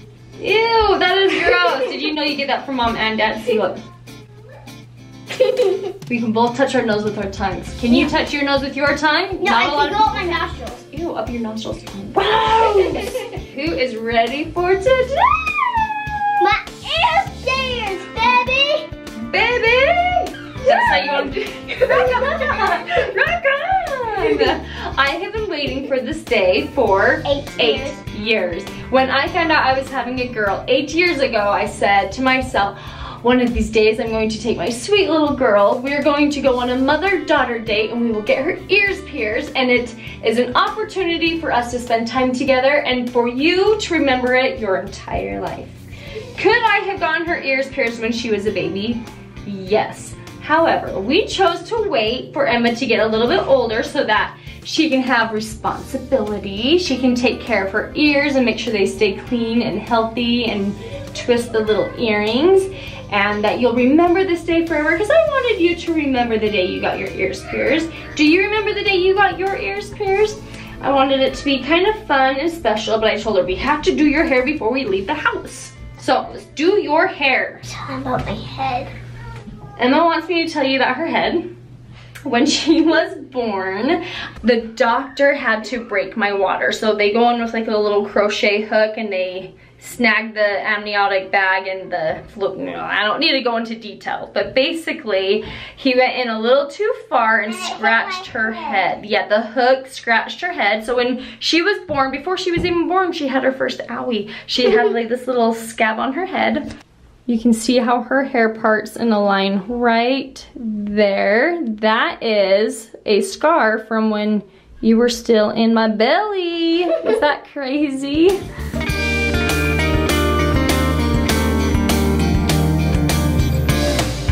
Ew, that is gross. Did you know you get that from mom and dad? See, look. we can both touch our nose with our tongues. Can you touch your nose with your tongue? No, Not I can go up my nostrils. Ew, up your nostrils. Wow! Who is ready for today? My ear stairs, baby! Baby! That's how you want to do Rock on! Rock on! I have been waiting for this day for Eight eight years. When I found out I was having a girl eight years ago, I said to myself, one of these days I'm going to take my sweet little girl. We're going to go on a mother-daughter date and we will get her ears pierced and it is an opportunity for us to spend time together and for you to remember it your entire life. Could I have gotten her ears pierced when she was a baby? Yes. However, we chose to wait for Emma to get a little bit older so that she can have responsibility. She can take care of her ears and make sure they stay clean and healthy and twist the little earrings and that you'll remember this day forever because I wanted you to remember the day you got your ears pierced. Do you remember the day you got your ears pierced? I wanted it to be kind of fun and special, but I told her we have to do your hair before we leave the house. So let's do your hair. Tell me about my head. Emma wants me to tell you about her head. When she was born, the doctor had to break my water. So they go in with like a little crochet hook and they snag the amniotic bag and the. No, I don't need to go into detail, but basically he went in a little too far and scratched her head. Yeah, the hook scratched her head. So when she was born, before she was even born, she had her first owie. She had like this little scab on her head. You can see how her hair parts in a line right there. That is a scar from when you were still in my belly. Is that crazy?